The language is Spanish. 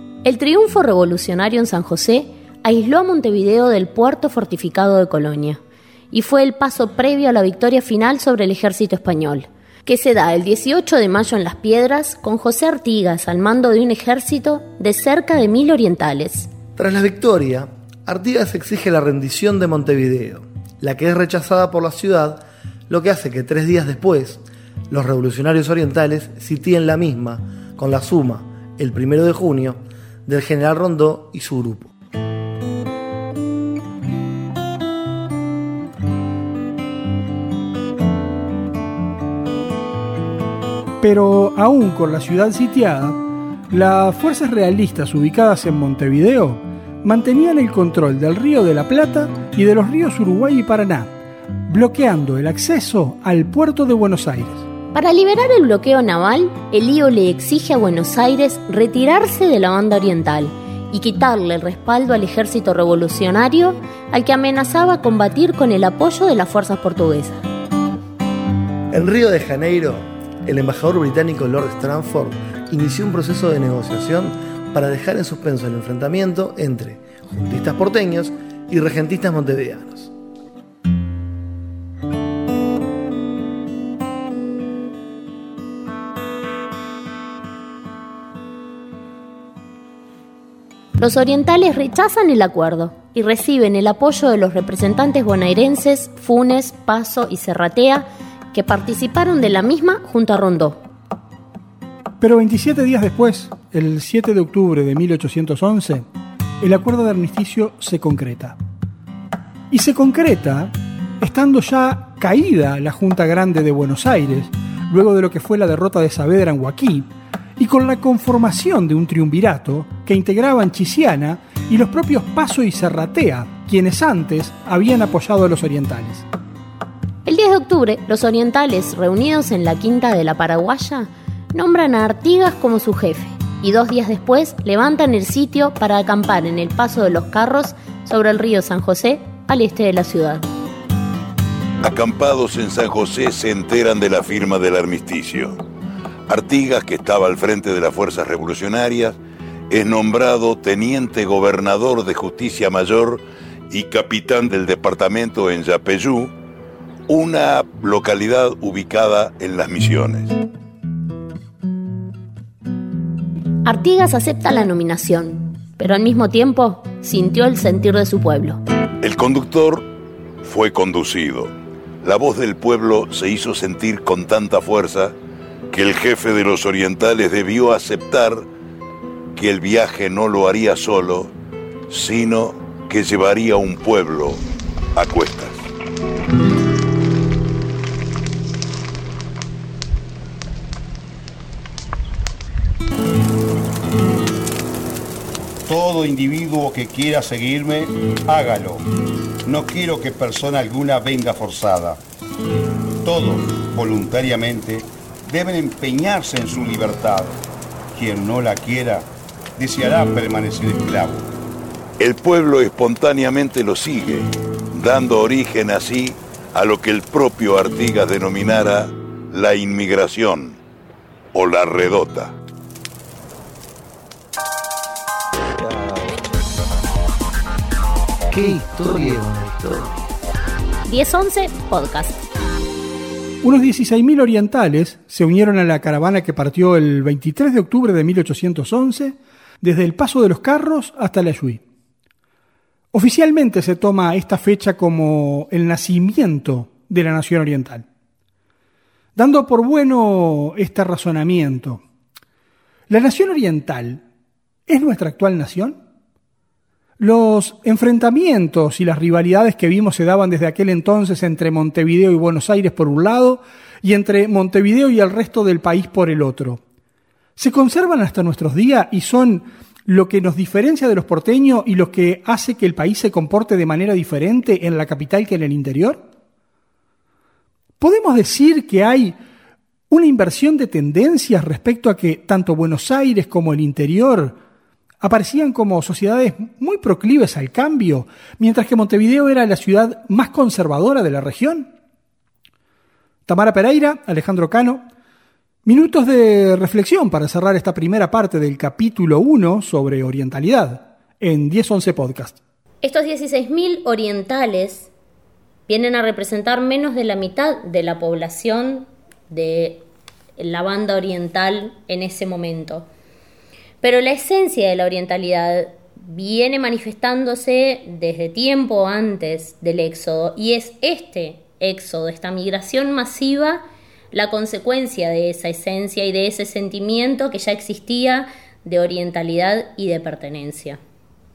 El triunfo revolucionario en San José aisló a Montevideo del puerto fortificado de Colonia y fue el paso previo a la victoria final sobre el ejército español, que se da el 18 de mayo en Las Piedras con José Artigas al mando de un ejército de cerca de mil orientales. Tras la victoria, Artigas exige la rendición de Montevideo, la que es rechazada por la ciudad lo que hace que tres días después los revolucionarios orientales sitien la misma con la suma, el primero de junio, del general Rondó y su grupo. Pero aún con la ciudad sitiada, las fuerzas realistas ubicadas en Montevideo mantenían el control del río de la Plata y de los ríos Uruguay y Paraná, bloqueando el acceso al puerto de Buenos Aires. Para liberar el bloqueo naval, el lío le exige a Buenos Aires retirarse de la banda oriental y quitarle el respaldo al ejército revolucionario al que amenazaba combatir con el apoyo de las fuerzas portuguesas. En Río de Janeiro, el embajador británico Lord Stranford inició un proceso de negociación para dejar en suspenso el enfrentamiento entre juntistas porteños y regentistas montevideanos. Los orientales rechazan el acuerdo y reciben el apoyo de los representantes bonaerenses Funes, Paso y Serratea, que participaron de la misma junto a Rondó. Pero 27 días después, el 7 de octubre de 1811, el acuerdo de armisticio se concreta. Y se concreta estando ya caída la Junta Grande de Buenos Aires, luego de lo que fue la derrota de Saavedra en Huaquí, y con la conformación de un triunvirato que integraban Chisiana y los propios Paso y Serratea, quienes antes habían apoyado a los orientales. El 10 de octubre, los orientales, reunidos en la quinta de la Paraguaya, nombran a Artigas como su jefe y dos días después levantan el sitio para acampar en el paso de los carros sobre el río San José, al este de la ciudad. Acampados en San José se enteran de la firma del armisticio. Artigas, que estaba al frente de las fuerzas revolucionarias, es nombrado teniente gobernador de Justicia Mayor y capitán del departamento en Yapeyú, una localidad ubicada en las Misiones. Artigas acepta la nominación, pero al mismo tiempo sintió el sentir de su pueblo. El conductor fue conducido. La voz del pueblo se hizo sentir con tanta fuerza que el jefe de los orientales debió aceptar que el viaje no lo haría solo, sino que llevaría un pueblo a cuestas. Todo individuo que quiera seguirme, hágalo. No quiero que persona alguna venga forzada. Todos, voluntariamente, deben empeñarse en su libertad. Quien no la quiera, deseará permanecer esclavo. El pueblo espontáneamente lo sigue, dando origen así a lo que el propio Artigas denominara la inmigración o la redota. ¡Qué historia, historia! 1011 Podcast. Unos 16.000 orientales se unieron a la caravana que partió el 23 de octubre de 1811 desde el Paso de los Carros hasta la Yui. Oficialmente se toma esta fecha como el nacimiento de la nación oriental. Dando por bueno este razonamiento, ¿la nación oriental es nuestra actual nación? Los enfrentamientos y las rivalidades que vimos se daban desde aquel entonces entre Montevideo y Buenos Aires por un lado y entre Montevideo y el resto del país por el otro. Se conservan hasta nuestros días y son lo que nos diferencia de los porteños y lo que hace que el país se comporte de manera diferente en la capital que en el interior. ¿Podemos decir que hay una inversión de tendencias respecto a que tanto Buenos Aires como el interior aparecían como sociedades muy proclives al cambio, mientras que Montevideo era la ciudad más conservadora de la región. Tamara Pereira, Alejandro Cano, minutos de reflexión para cerrar esta primera parte del capítulo 1 sobre orientalidad en 1011 Podcast. Estos 16.000 orientales vienen a representar menos de la mitad de la población de la banda oriental en ese momento. Pero la esencia de la orientalidad viene manifestándose desde tiempo antes del éxodo y es este éxodo, esta migración masiva, la consecuencia de esa esencia y de ese sentimiento que ya existía de orientalidad y de pertenencia.